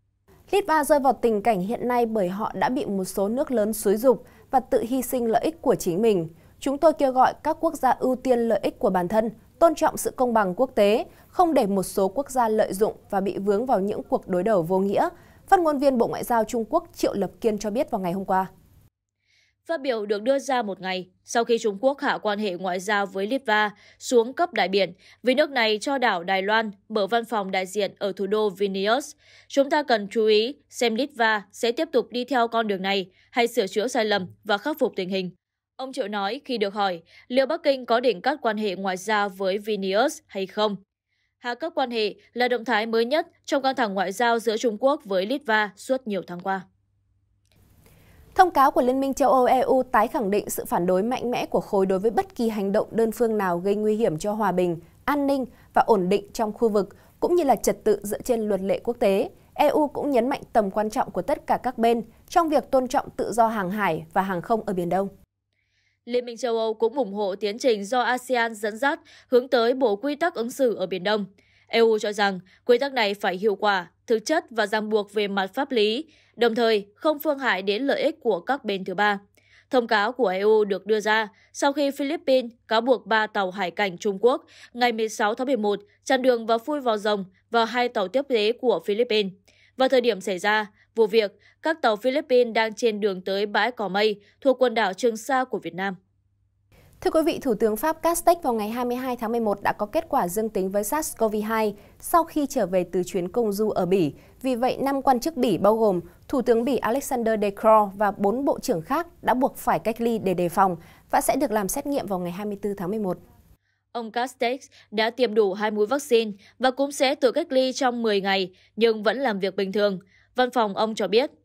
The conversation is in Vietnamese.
Litva rơi vào tình cảnh hiện nay bởi họ đã bị một số nước lớn xúi dục và tự hy sinh lợi ích của chính mình. Chúng tôi kêu gọi các quốc gia ưu tiên lợi ích của bản thân, tôn trọng sự công bằng quốc tế, không để một số quốc gia lợi dụng và bị vướng vào những cuộc đối đầu vô nghĩa, phát ngôn viên Bộ Ngoại giao Trung Quốc Triệu Lập Kiên cho biết vào ngày hôm qua. Phát biểu được đưa ra một ngày sau khi Trung Quốc hạ quan hệ ngoại giao với Litva xuống cấp đại biển vì nước này cho đảo Đài Loan mở văn phòng đại diện ở thủ đô Vilnius. Chúng ta cần chú ý xem Litva sẽ tiếp tục đi theo con đường này hay sửa chữa sai lầm và khắc phục tình hình. Ông Triệu nói khi được hỏi liệu Bắc Kinh có định cắt quan hệ ngoại giao với Vilnius hay không. Hạ cấp quan hệ là động thái mới nhất trong căng thẳng ngoại giao giữa Trung Quốc với Litva suốt nhiều tháng qua. Thông cáo của Liên minh châu Âu EU tái khẳng định sự phản đối mạnh mẽ của khối đối với bất kỳ hành động đơn phương nào gây nguy hiểm cho hòa bình, an ninh và ổn định trong khu vực, cũng như là trật tự dựa trên luật lệ quốc tế. EU cũng nhấn mạnh tầm quan trọng của tất cả các bên trong việc tôn trọng tự do hàng hải và hàng không ở Biển Đông. Liên minh châu Âu cũng ủng hộ tiến trình do ASEAN dẫn dắt hướng tới bộ quy tắc ứng xử ở Biển Đông. EU cho rằng quy tắc này phải hiệu quả, thực chất và ràng buộc về mặt pháp lý, đồng thời không phương hại đến lợi ích của các bên thứ ba. Thông cáo của EU được đưa ra sau khi Philippines cáo buộc ba tàu hải cảnh Trung Quốc ngày 16 tháng 11 chặn đường và phui vào rồng vào hai tàu tiếp tế của Philippines. Vào thời điểm xảy ra vụ việc, các tàu Philippines đang trên đường tới bãi cỏ mây thuộc quần đảo Trường Sa của Việt Nam. Thưa quý vị, Thủ tướng Pháp Castex vào ngày 22 tháng 11 đã có kết quả dương tính với SARS-CoV-2 sau khi trở về từ chuyến công du ở Bỉ. Vì vậy, năm quan chức Bỉ bao gồm Thủ tướng Bỉ Alexander De Croo và bốn bộ trưởng khác đã buộc phải cách ly để đề phòng và sẽ được làm xét nghiệm vào ngày 24 tháng 11. Ông Castex đã tiêm đủ hai mũi vaccine và cũng sẽ tự cách ly trong 10 ngày nhưng vẫn làm việc bình thường. Văn phòng ông cho biết,